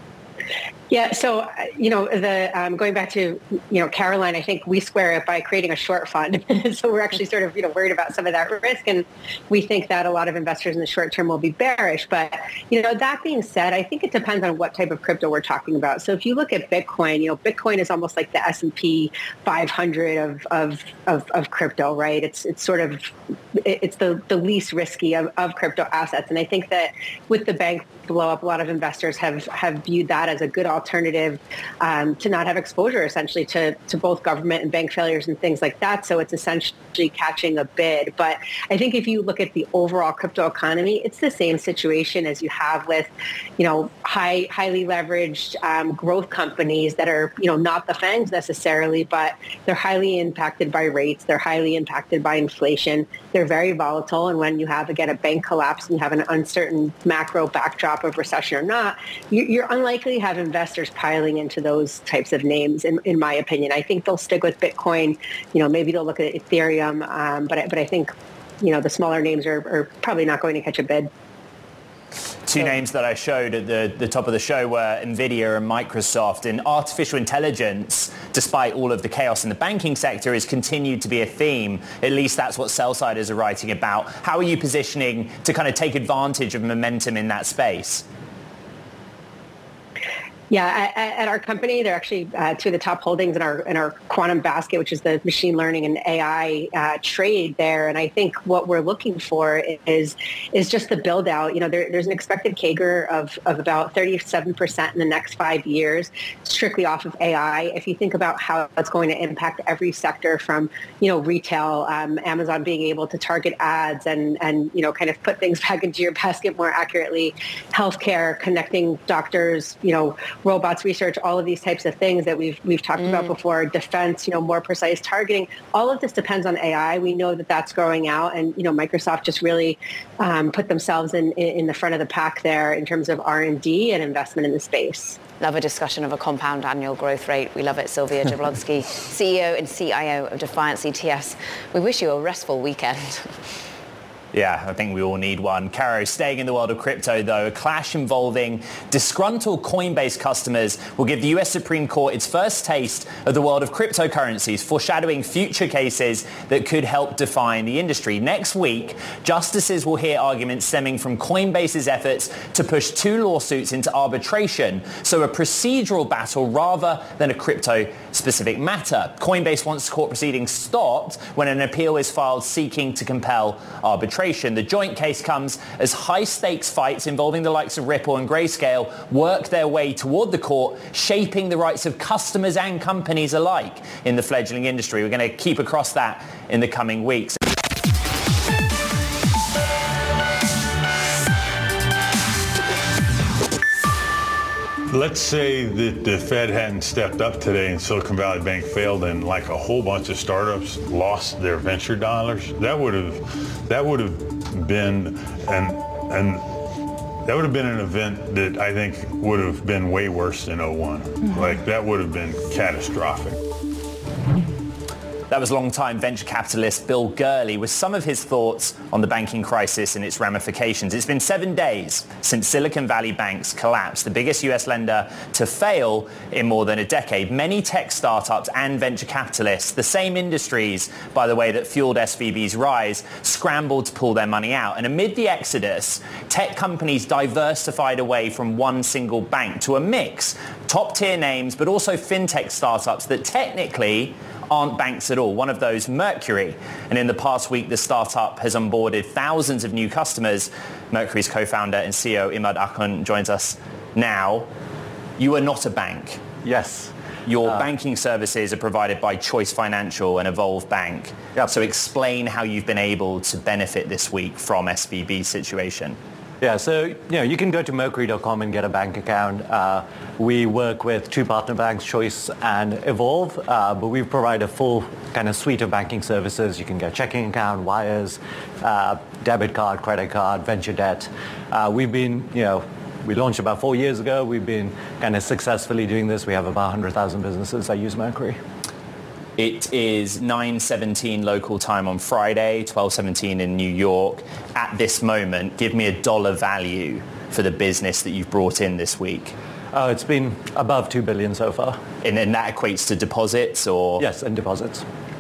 Yeah, so you know, the um, going back to you know Caroline, I think we square it by creating a short fund. so we're actually sort of you know worried about some of that risk, and we think that a lot of investors in the short term will be bearish. But you know, that being said, I think it depends on what type of crypto we're talking about. So if you look at Bitcoin, you know, Bitcoin is almost like the S and P 500 of, of of of crypto, right? It's it's sort of it's the the least risky of, of crypto assets, and I think that with the bank blow up, a lot of investors have have viewed that as a good alternative alternative um, to not have exposure essentially to, to both government and bank failures and things like that. So it's essentially catching a bid. But I think if you look at the overall crypto economy, it's the same situation as you have with, you know, high, highly leveraged um, growth companies that are, you know, not the FANGs necessarily, but they're highly impacted by rates. They're highly impacted by inflation. They're very volatile. And when you have, again, a bank collapse and you have an uncertain macro backdrop of recession or not, you're unlikely to have investors piling into those types of names, in, in my opinion. I think they'll stick with Bitcoin. You know, maybe they'll look at Ethereum, um, but, but I think, you know, the smaller names are, are probably not going to catch a bid. Two names that I showed at the, the top of the show were NVIDIA and Microsoft. And artificial intelligence, despite all of the chaos in the banking sector, has continued to be a theme. At least that's what sell-siders are writing about. How are you positioning to kind of take advantage of momentum in that space? Yeah, at, our company, they're actually uh, two of the top holdings in our in our quantum basket, which is the machine learning and AI uh, trade there. And I think what we're looking for is is just the build out. You know, there, there's an expected CAGR of, of about 37 percent in the next five years, strictly off of AI. If you think about how it's going to impact every sector, from you know retail, um, Amazon being able to target ads and and you know kind of put things back into your basket more accurately, healthcare, connecting doctors, you know robots research, all of these types of things that we've we've talked mm. about before, defense, you know, more precise targeting. All of this depends on AI. We know that that's growing out, and you know, Microsoft just really um, put themselves in in the front of the pack there in terms of R and D and investment in the space. Love a discussion of a compound annual growth rate. We love it. Sylvia Jablonski, CEO and CIO of Defiance ETFs. We wish you a restful weekend. Yeah, I think we all need one. Caro, staying in the world of crypto though, a clash involving disgruntled Coinbase customers will give the US Supreme Court its first taste of the world of cryptocurrencies, foreshadowing future cases that could help define the industry. Next week, justices will hear arguments stemming from Coinbase's efforts to push two lawsuits into arbitration, so a procedural battle rather than a crypto-specific matter. Coinbase wants court proceedings stopped when an appeal is filed seeking to compel arbitration arbitration. The joint case comes as high-stakes fights involving the likes of Ripple and Grayscale work their way toward the court, shaping the rights of customers and companies alike in the fledgling industry. We're going to keep across that in the coming weeks. Let's say that the Fed hadn't stepped up today and Silicon Valley Bank failed and like a whole bunch of startups lost their venture dollars. That would have that would have been an an that would have been an event that I think would have been way worse than 1 mm-hmm. Like that would have been catastrophic. That was longtime venture capitalist Bill Gurley with some of his thoughts on the banking crisis and its ramifications. It's been seven days since Silicon Valley banks collapsed, the biggest US lender to fail in more than a decade. Many tech startups and venture capitalists, the same industries, by the way, that fueled SVB's rise, scrambled to pull their money out. And amid the exodus, tech companies diversified away from one single bank to a mix, top tier names, but also fintech startups that technically aren't banks at all. One of those, Mercury. And in the past week, the startup has onboarded thousands of new customers. Mercury's co-founder and CEO Immad Akhund joins us now. You are not a bank. Yes. Your uh, banking services are provided by Choice Financial and Evolve Bank. Yep. So explain how you've been able to benefit this week from SVB's situation. Yeah, so you know you can go to mercury.com and get a bank account. Uh, we work with two partner banks, Choice and Evolve, uh, but we provide a full kind of suite of banking services. You can get checking account, wires, uh, debit card, credit card, venture debt. Uh, we've been, you know, we launched about four years ago. We've been kind of successfully doing this. We have about 100,000 businesses that use Mercury. It is 9.17 local time on Friday, 12.17 in New York. At this moment, give me a dollar value for the business that you've brought in this week. Oh, it's been above 2 billion so far. And then that equates to deposits or? Yes, and deposits.